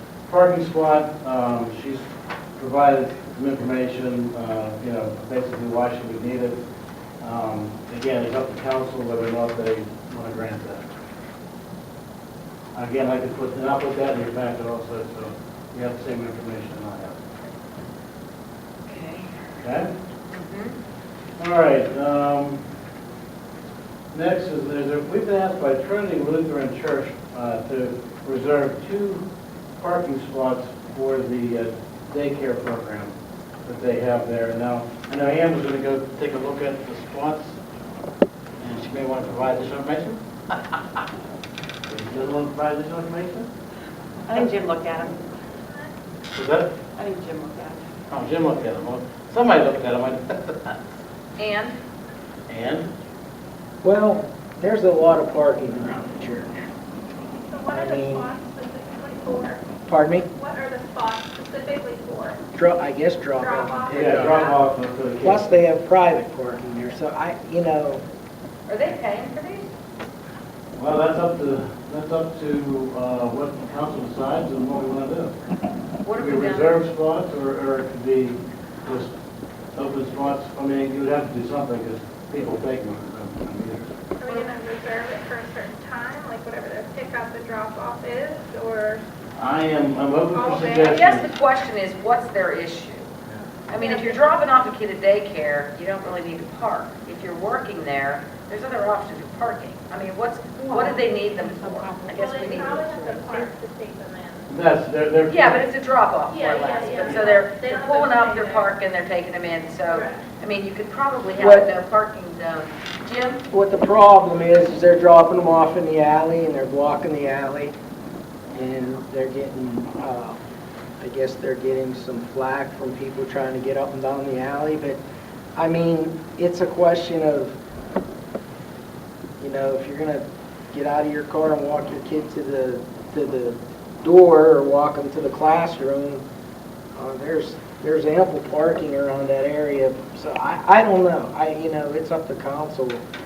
parking spot. Um, She's provided some information, uh, you know, basically why she would need it. Um, Again, it's up to council whether or not they want to grant that. Again, I could put, and I'll put that in your packet also, so you have the same information I have. Okay. Okay? Mhm. All right, um, next is, there's a- we've been asked by Trinity Lutheran Church uh, to reserve two parking spots for the uh, daycare program that they have there. Now, I know Ann was gonna go take a look at the spots, and she may want to provide this information. Does want to provide this information? I think Jim looked at them. Is that? I think Jim looked at them. Oh, Jim looked at them. Well, Somebody looked at them. And, And? Well, there's a lot of parking around the church. So what are the spots specifically for? Pardon me? What are the spots specifically for? Dro- I guess drop off. Drop off? Yeah, drop off and put a Plus, kid. they have private parking there, so I, you know, are they paying for these? Well, that's up to, that's up to uh, what the council decides and what we want to do. What Could have be we done? reserved spots or, or it could be just open spots. I mean, you would have to do something because people take them. I mean, Are we going to reserve it for a certain time, like whatever the pickup and drop off is, or? I am, I'm open for Okay. Oh, I guess suggestions. the question is, what's their issue? I mean, if you're dropping off a kid at daycare, you don't really need to park. If you're working there, there's other options of parking. I mean, what's, what do they need them for? I guess we need Well, they probably have them the for. park to take them in. That's, they're, they're. Yeah, but it's a drop-off, more Yeah, or yeah, less, yeah. but so they're, they're They don't have pulling to up pay their it. park and they're taking them in, so, Correct. I mean, you could probably have What- a no parking zone. Jim, what the problem is, is they're dropping them off in the alley and they're blocking the alley. And they're getting, uh, I guess they're getting some flack from people trying to get up and down the alley. But, I mean, it's a question of, you know, if you're gonna get out of your car and walk your kid to the, to the door or walk them to the classroom, uh, there's, there's ample parking around that area. So I, I don't know. I, you know, it's up to council.